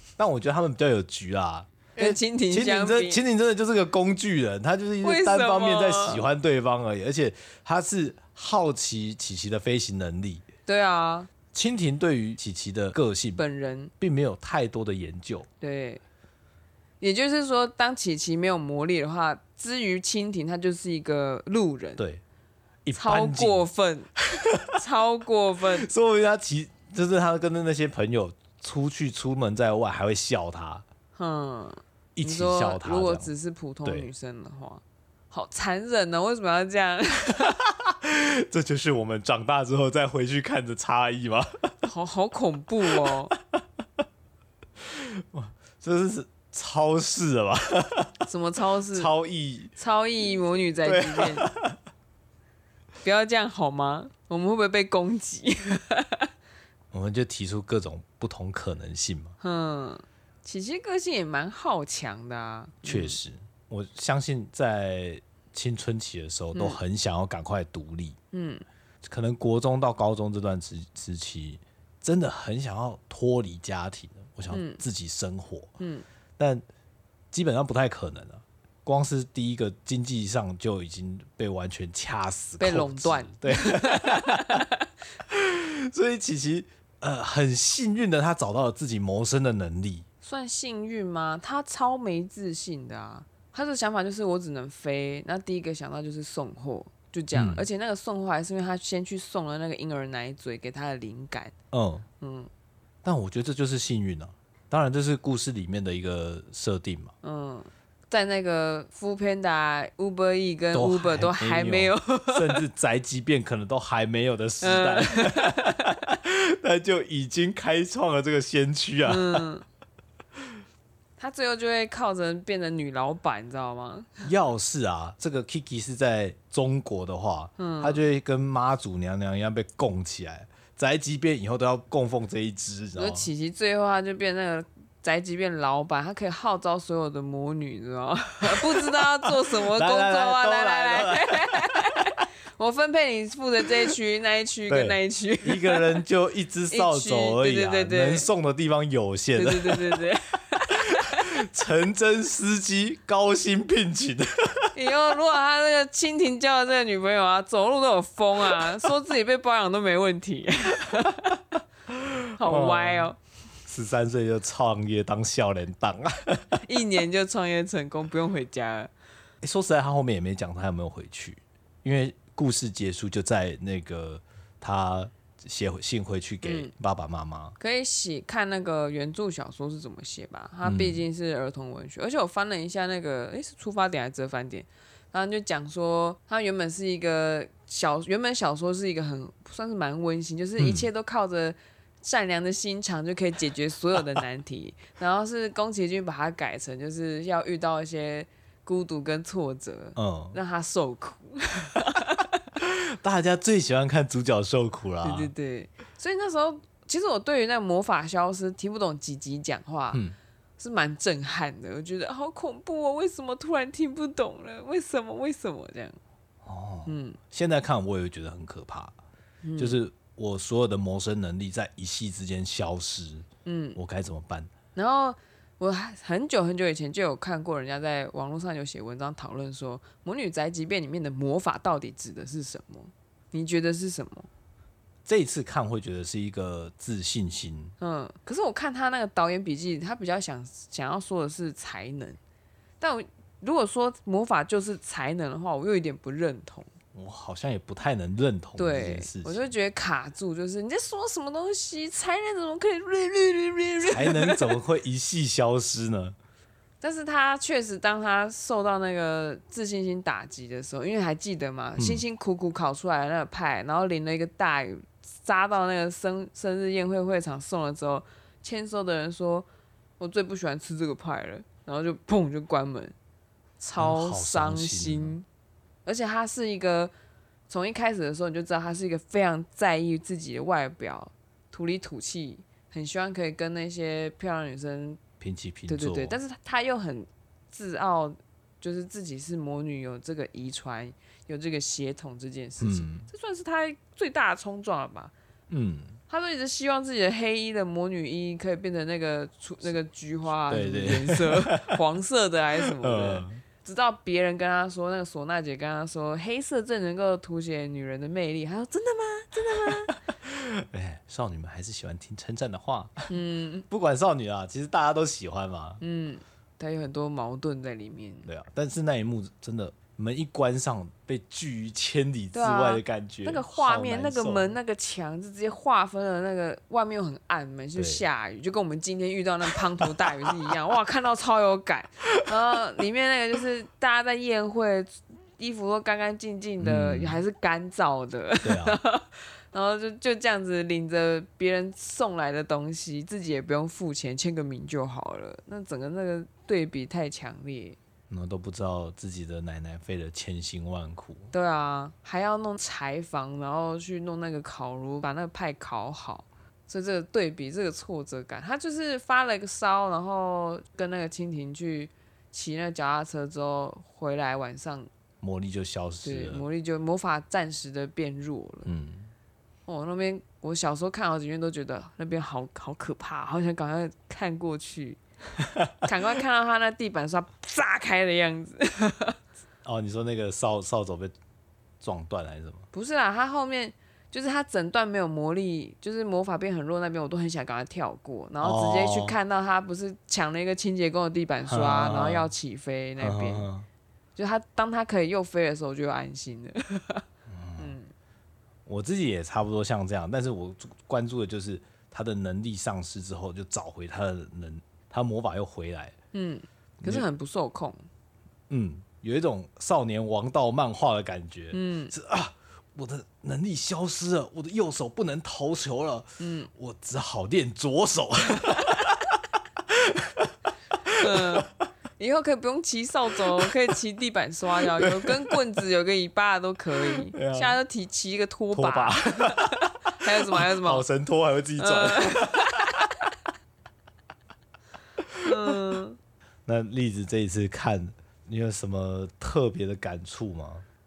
但我觉得他们比较有局啦。跟 蜻蜓秦相岭比真，，秦岭真的就是个工具人，他就是一为直什单方面在么喜欢对方而已，而且他是好奇琪琪的飞行能力。对啊，蜻蜓对于琪琪的个性本人并没有太多的研究，对，也就是说，当琪琪没有魔力的话，至于蜻蜓，它就是一个路人，对，一超般进过 分，超过分，说不定他其就是他跟那些朋友出去出门在外还会笑他，嗯，一你起说笑他这样。如果只是普通对女生的话，好残忍哦呢、为什么要这样？ 这就是我们长大之后再回去看的差异吗？好好恐怖哦！ 这是超市了吧？什么超市超异超异魔女宅急便， 不要这样好吗？我们会不会被攻击？我们就提出各种不同可能性嘛。嗯，琪琪个性也蛮好强的啊，确实，我相信在青春期的时候嗯都很想要赶快独立。嗯，可能国中到高中这段时时期，真的很想要脱离家庭，我想自己生活。嗯，但基本上不太可能了、光是第一个经济上就已经被完全掐死，被控垄制断。对， 所以琪琪呃很幸运的，她找到了自己谋生的能力。算幸运吗？他超没自信的啊！他的想法就是我只能飞，那第一个想到就是送货，就这样。嗯而且那个送货还是因为他先去送了那个婴儿奶嘴给他的灵感，嗯，但我觉得这就是幸运啊。当然，这是故事里面的一个设定嘛，在那个 Food Panda、Uber E 跟都 Uber 都还还没没有有，甚至宅急便可能都还没有的时嗯代， 那就已经开创了这个先驱啊。嗯他最后就会靠着变成女老板，你知道吗？ 要是啊，这个 Kiki 是在中国的话，嗯他就会跟妈祖娘娘一样被供起来，宅急便以后都要供奉这一只，你知你道啊说吗？琪琪最后他就变那个宅急便老板，他可以号召所有的魔女，你知道吗？ 不知道要做什么工作啊， 来来来来都来来来，我分配你负责这一区、那一区对跟那一区。一个人就一只扫帚而已 一啊，只对对对对能送的地方有 限对，对对对对，成真司机高薪聘请，以后如果他那个蜻蜓教的这个女朋友啊，走路都有风啊， 说自己被包养都没问题， 好歪哦！十三岁就创业当笑脸党啊！一年就创业成功，不用回家了。欸说实在，他后面也没讲他有没有回去，因为故事结束就在那个他写信回去给嗯爸爸妈妈。可以写看那个原著小说是怎么写吧，它毕竟是儿童文学，而且我翻了一下那个，诶，是出发点还是折返点，然后就讲说，它原本是一个小，原本小说是一个很算是蛮温馨，就是一切都靠着善良的心肠就可以解决所有的难题， 然后是宫崎骏把它改成就是要遇到一些孤独跟挫折，嗯，让他受苦，大家最喜欢看主角受苦啦。嗯对对对，所以那时候其实我对于那个魔法消失听不懂几集讲话，嗯是蛮震撼的。我觉得好恐怖哦，为什么突然听不懂了？为什么？为什么这样？现在看我也觉得很可怕，嗯就是我所有的谋生能力在一夕之间消失。嗯，我该怎么办？然后我还很久很久以前就有看过人家在网络上有写文章讨论说，《魔女宅急便》里面的魔法到底指的是什么？你觉得是什么？这一次看会觉得是一个自信心，嗯，可是我看他那个导演笔记，他比较想想要说的是才能，但我如果说魔法就是才能的话，我又有点不认同。我好像也不太能认同这对件事，我就情。觉得卡住，就是你在说什么东西，才能怎么可以 略略略略 略？才能怎么会一夕消失呢？但是他确实，当他受到那个自信心打击的时候，因为还记得嘛，嗯辛辛苦苦烤出来的那个派，然后淋了一个大雨，扎到那个生生日宴会会场送了之后，签收的人说：“我最不喜欢吃这个派了。”然后就砰就关门，超哦好伤伤心啊心。而且他是一个从一开始的时候你就知道他是一个非常在意自己的外表，土里土气，很希望可以跟那些漂亮女生平起平对坐。对对，但是他他又很自傲，就是自己是魔女，有这个遗传，有这个血统这件事情，嗯这算是他最大的冲撞了吧？嗯，他都一直希望自己的黑衣的魔女衣可以变成那个出那个菊花、啊、对什么对颜色黄色的还是什么的，呃， 直到别人跟他说，那个唢呐姐跟他说，黑色最能够凸显女人的魅力，他说真的吗？哎，少女们还是喜欢听称赞的话。嗯， 不管少女啊，其实大家都喜欢嘛。嗯他有很多矛盾在里面。对啊，但是那一幕真的门一关上，被拒于千里之对啊外的感觉，那个画面、好那难个受啊门、那啊个墙，就直接划分了那个外面又很暗，门就对下雨，就跟我们今天遇到那滂沱大雨是一样。哇，看到超有感。然后里面那个就是大家在宴会，衣服都干干净净的，嗯还是干燥的，对啊，然后就就这样子领着别人送来的东西，自己也不用付钱，签个名就好了。那整个那个对比太强烈。然后都不知道自己的奶奶费了千辛万苦。对啊，还要弄柴房，然后去弄那个烤炉，把那个派烤好。所以这个对比，这个挫折感，他就是发了一个烧，然后跟那个蜻蜓去骑那个脚踏车之后回来，晚上魔力就消失对了，魔力就魔法暂时的变弱了。嗯，哦，那边我小时候看好几遍都觉得那边好好可怕，好想赶快看过去， 赶快看到他那地板刷炸开的样子。哦，你说那个扫扫帚被撞断还是什么？不是啦，他后面就是他整段没有魔力，就是魔法变很弱那边，我都很想赶快跳过，然后直接去看到他不是抢了一个清洁工的地板 刷，嗯然后要起飞那边，嗯就他当他可以又飞的时候，我就又安心了。我自己也差不多像这样，但是我注关注的就是他的能力丧失之后，就找回他的能，他魔法又回来了。可是很不受控。 嗯，有一种少年王道漫画的感觉。嗯，是啊，我的能力消失了，我的右手不能投球了。嗯，我只好练左手。以后可以不用骑扫帚，哦可以骑地板刷呀，有根棍子，有个尾巴都可以。 对啊现在都提骑一个拖拖把把， 还有什么？还有什好么？神拖还会自己转。呃 嗯，那栗子这一次看，你有什么特别的感触吗？